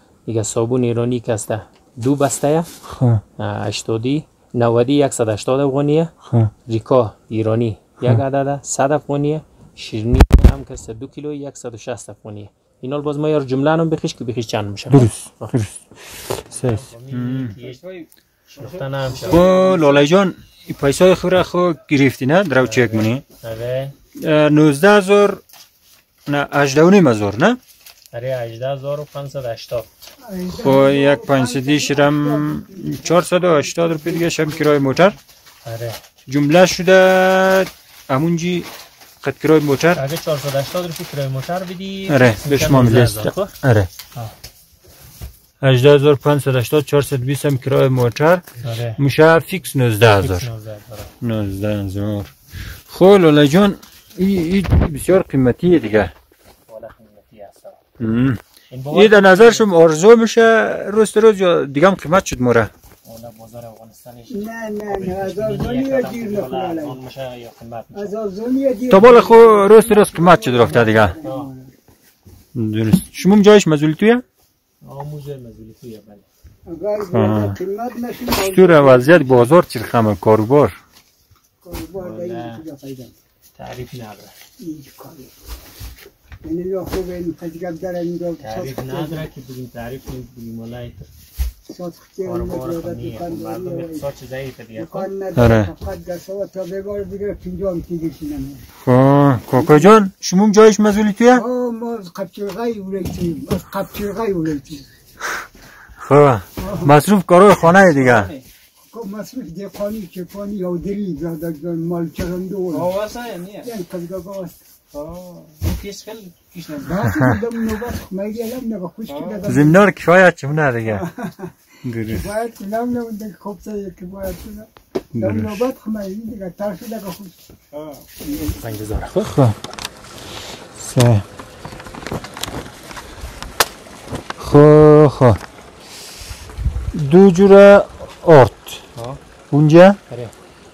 دیگه صابون ایرانی است دو بسته خب. 80 90 180 افغانیه. خب. ریکا ایرانی یک عدد 100 افغانیه. شیرینی هم که است دو کیلو 160 افغانیه. اینا باز ما یار جمله هم بخیش که بخیش چند میشه. درست درست. سیس خب لالای جان این پیسای خورا خو گرفتی نه؟ درو چک منی؟ آره. 19 هزار نه 18 و نیم هزار نه؟ آره 18580 خب یک پنجصدی شرم 480 روپیه دیگه شم کرای موتر. آره. جمله شده همونجی قد کرای موتر. اگه 480 روپیه کرایه موتر بدی. آره به شما میشه میلیست 19,000 خب؟ آره. آه. 18580 420 هم کرای موتر. آره. میشه فیکس 19000 فیکس 19,000. 19000 خب لالا جان این بسیار قیمتیه دیگه. این در نظرشم آرزو میشه روز روز یا دیگه هم قیمت شد موره والا بازار افغانستانش نه نه نه از گیر گیر تا بالا خو روز روز قیمت شد رفته دیگه. درست شما هم جایش مزولی تویه؟ آموزه مزولی توی بله قیمت وضعیت بازار چی خمه کاروبار کاروبار تعریف نداره. این کاری. یعنی یا خوب این تجربه در اینجا تعریف نداره که بگیم تعریف نیست بگیم ولای آره. کاکا جان شما جایش مزولی تویه؟ آه ما از قبچرغای اولیتیم. از قبچرغای اولیتیم. خب مصروف کارو خانه دیگه. خب مصرف دیقانی چپانی یا دری زاده مال چرنده و آواسا یا نیه یعنی باست نگه خوش کنه زمینار کفایت چونه دیگه درست. باید کنم نمونده خوب سایه که باید کنم دم درست. نوبت خمایی دیگه ترس نگه خوش. پنج هزار خب. خب. سه. خب خب. دو جوره. اونجا آره